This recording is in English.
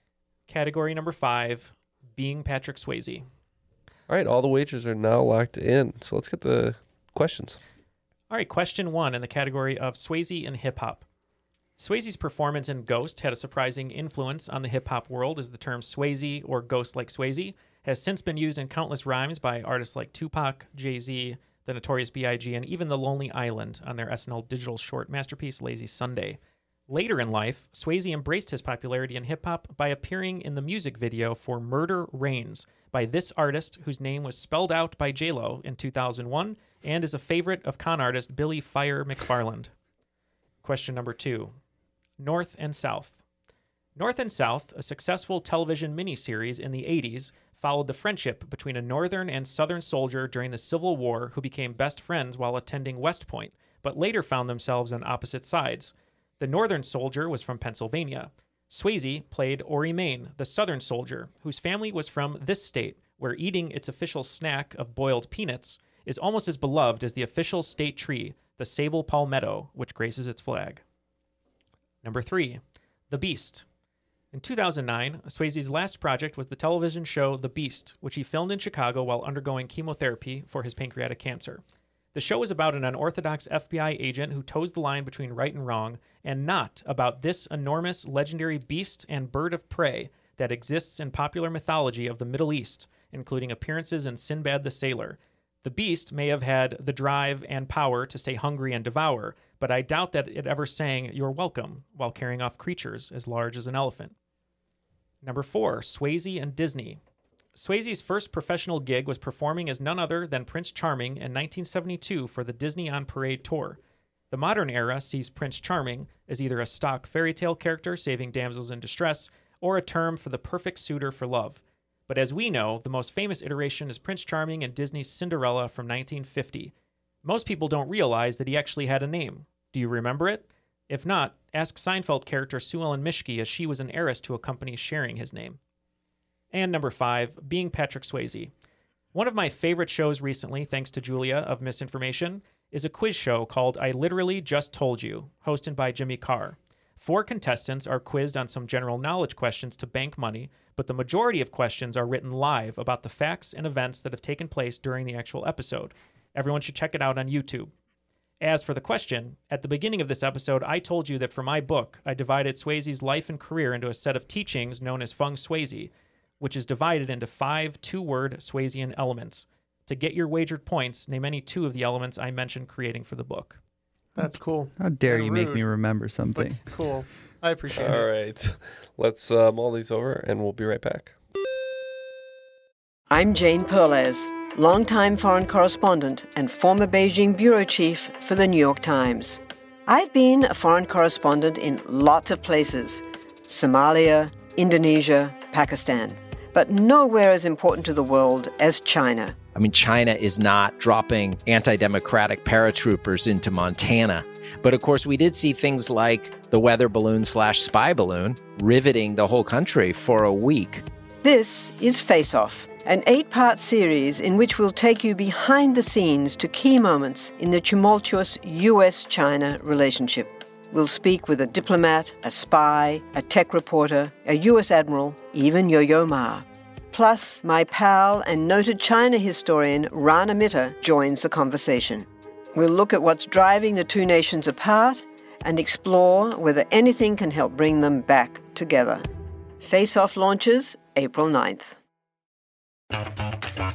Category number five, Being Patrick Swayze. All right, all the wagers are now locked in. So let's get the questions. All right, question one in the category of Swayze and hip hop. Swayze's performance in Ghost had a surprising influence on the hip hop world, as the term Swayze or Ghost like Swayze has since been used in countless rhymes by artists like Tupac, Jay Z, the Notorious B.I.G., and even The Lonely Island on their SNL digital short masterpiece, Lazy Sunday. Later in life, Swayze embraced his popularity in hip hop by appearing in the music video for Murder Reigns by this artist, whose name was spelled out by JLo in 2001 and is a favorite of con artist Billy Fire McFarland. Question number two North and South. North and South, a successful television miniseries in the 80s, followed the friendship between a Northern and Southern soldier during the Civil War who became best friends while attending West Point, but later found themselves on opposite sides. The Northern soldier was from Pennsylvania. Swayze played Ori Main, the Southern soldier, whose family was from this state, where eating its official snack of boiled peanuts is almost as beloved as the official state tree, the sable palmetto, which graces its flag. Number three, The Beast. In 2009, Swayze's last project was the television show The Beast, which he filmed in Chicago while undergoing chemotherapy for his pancreatic cancer. The show is about an unorthodox FBI agent who toes the line between right and wrong, and not about this enormous legendary beast and bird of prey that exists in popular mythology of the Middle East, including appearances in Sinbad the Sailor. The beast may have had the drive and power to stay hungry and devour, but I doubt that it ever sang, You're welcome, while carrying off creatures as large as an elephant. Number four, Swayze and Disney. Swayze's first professional gig was performing as none other than Prince Charming in 1972 for the Disney on Parade tour. The modern era sees Prince Charming as either a stock fairy tale character saving damsels in distress or a term for the perfect suitor for love. But as we know, the most famous iteration is Prince Charming and Disney's Cinderella from 1950. Most people don't realize that he actually had a name. Do you remember it? If not, ask Seinfeld character Sue Ellen Mischke as she was an heiress to a company sharing his name. And number five, being Patrick Swayze. One of my favorite shows recently, thanks to Julia of Misinformation, is a quiz show called I Literally Just Told You, hosted by Jimmy Carr. Four contestants are quizzed on some general knowledge questions to bank money, but the majority of questions are written live about the facts and events that have taken place during the actual episode. Everyone should check it out on YouTube. As for the question, at the beginning of this episode, I told you that for my book, I divided Swayze's life and career into a set of teachings known as Feng Swayze, which is divided into five two word Swayzean elements. To get your wagered points, name any two of the elements I mentioned creating for the book. That's cool. How dare Kinda you make rude, me remember something? but Cool. I appreciate All it. right, let's uh, mull these over and we'll be right back. I'm Jane Perlez, longtime foreign correspondent and former Beijing bureau chief for the New York Times. I've been a foreign correspondent in lots of places Somalia, Indonesia, Pakistan, but nowhere as important to the world as China. I mean, China is not dropping anti democratic paratroopers into Montana. But of course, we did see things like the weather balloon slash spy balloon riveting the whole country for a week. This is Face Off, an eight part series in which we'll take you behind the scenes to key moments in the tumultuous US China relationship. We'll speak with a diplomat, a spy, a tech reporter, a US admiral, even Yo Yo Ma. Plus, my pal and noted China historian Rana Mitter joins the conversation. We'll look at what's driving the two nations apart and explore whether anything can help bring them back together. Face Off launches April 9th.